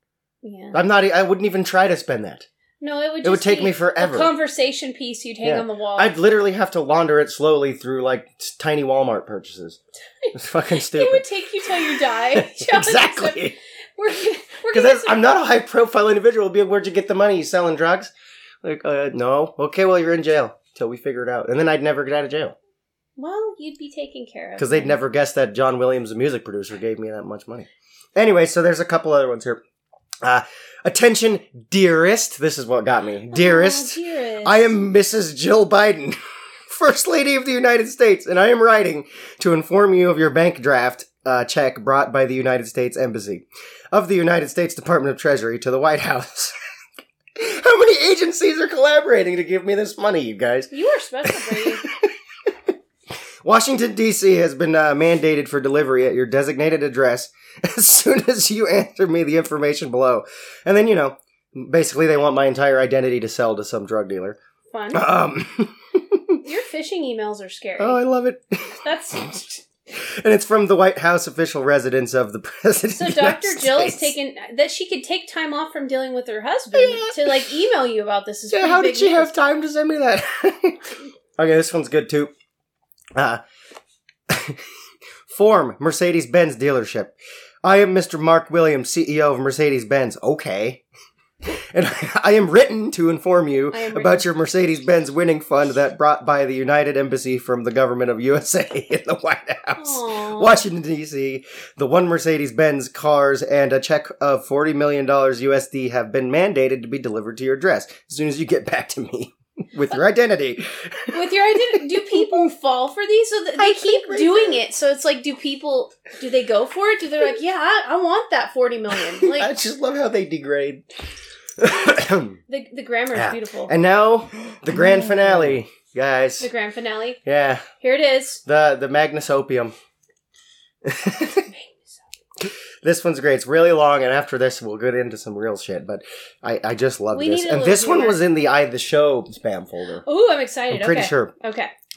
yeah. I'm not, e, I wouldn't even try to spend that. No, it would. It would just take be me forever. A conversation piece you'd hang Yeah. on the wall. I'd literally have to launder it slowly through like s- tiny Walmart purchases. It's fucking it stupid. would take you till you die. Except exactly. We're, gonna- we're gonna Because get I'm not a high profile individual. Be like, where'd you get the money? You selling drugs? Like, uh, no. Okay, well, you're in jail till we figure it out. And then I'd never get out of jail Well, you'd be taken care of. because they'd never guess that John Williams, the music producer, gave me that much money. Anyway, so there's a couple other ones here. Uh, attention, dearest. This is what got me. Aw, Dearest. Oh, dearest. I am Mrs. Jill Biden, First Lady of the United States, and I am writing to inform you of your bank draft uh, check brought by the United States Embassy of the United States Department of Treasury to the White House. How many agencies are collaborating to give me this money, you guys? You are special, Brady. Washington, D.C. has been uh, mandated for delivery at your designated address as soon as you answer me the information below. And then, you know, basically they want my entire identity to sell to some drug dealer. Fun. Um, Your phishing emails are scary. oh, I love it. That's and it's from the White House official residence of the president. so. of the United Dr. Jill is States. taking that she could take time off from dealing with her husband Yeah. to like email you about this. Is Yeah, pretty how big did she news. have time to send me that? okay, this one's good too. Uh, form Mercedes Benz dealership. I am Mr. Mark Williams, CEO of Mercedes Benz. Okay. And I am written to inform you I am written. about your Mercedes Benz winning fund that brought by the United Embassy from the government of USA in the White House. Aw. Washington, D.C., the one Mercedes Benz cars and a check of $40 million USD have been mandated to be delivered to your address as soon as you get back to me with your identity. With your identity, do people fall for these? So that I they keep think we doing it. So it's like, do people? Do they go for it? Do they like, yeah, I, I want that forty million? I Like just love how they degrade. the the grammar is Yeah. beautiful. and now, the grand finale, guys. the grand finale. Yeah, Here it is. the, the Magnus Opium. This one's great. It's really long, and after this, we'll get into some real shit. But I, I just love We this. need a And little this one humor. was in the Eye of the Show spam folder. Oh, I'm excited. I'm pretty okay. sure. Okay.